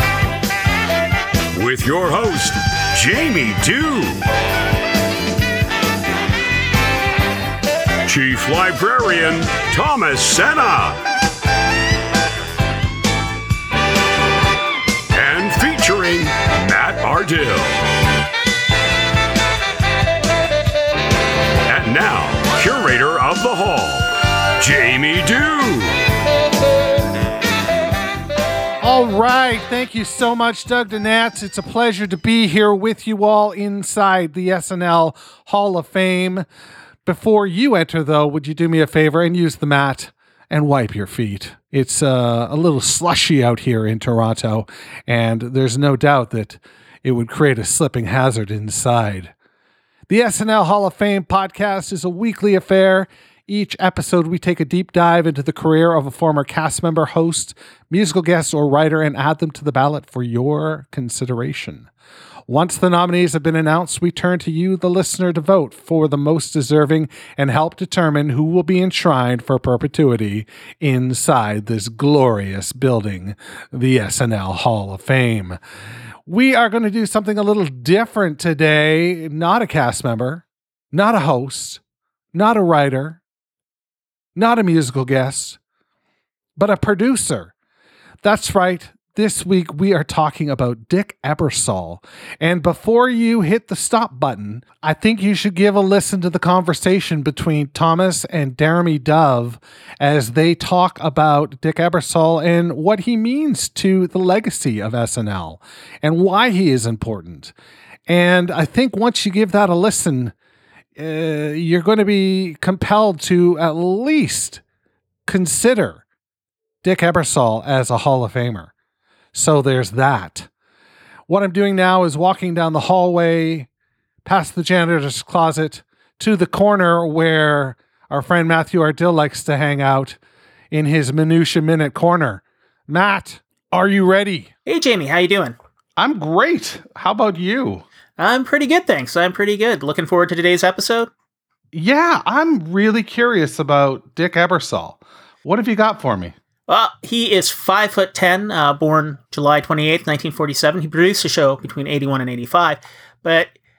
With your host, Jamie Dew, Chief Librarian Thomas Senna, and featuring Matt Ardill. And now, curator of the hall, Jamie Dew. All right. Thank you so much, Doug Donats. It's a pleasure to be here with you all inside the SNL Hall of Fame. Before you enter, though, would you do me a favor and use the mat and wipe your feet? It's uh, a little slushy out here in Toronto, and there's no doubt that it would create a slipping hazard inside. The SNL Hall of Fame podcast is a weekly affair. Each episode, we take a deep dive into the career of a former cast member, host, musical guest, or writer and add them to the ballot for your consideration. Once the nominees have been announced, we turn to you, the listener, to vote for the most deserving and help determine who will be enshrined for perpetuity inside this glorious building, the SNL Hall of Fame. We are going to do something a little different today. Not a cast member, not a host, not a writer, not a musical guest, but a producer. That's right. This week we are talking about Dick Ebersol. And before you hit the stop button, I think you should give a listen to the conversation between Thomas and Jeremy Dove as they talk about Dick Ebersol and what he means to the legacy of SNL and why he is important. And I think once you give that a listen, uh, you're going to be compelled to at least consider Dick Ebersol as a Hall of Famer. So there's that. What I'm doing now is walking down the hallway, past the janitor's closet, to the corner where our friend Matthew Ardill likes to hang out in his minutia minute corner. Matt, are you ready? Hey Jamie, how you doing? I'm great. How about you? I'm pretty good, thanks. I'm pretty good. Looking forward to today's episode. Yeah, I'm really curious about Dick Ebersol. What have you got for me? Well, he is five foot ten, uh, born July twenty eighth, nineteen forty seven. He produced a show between eighty one and eighty five, but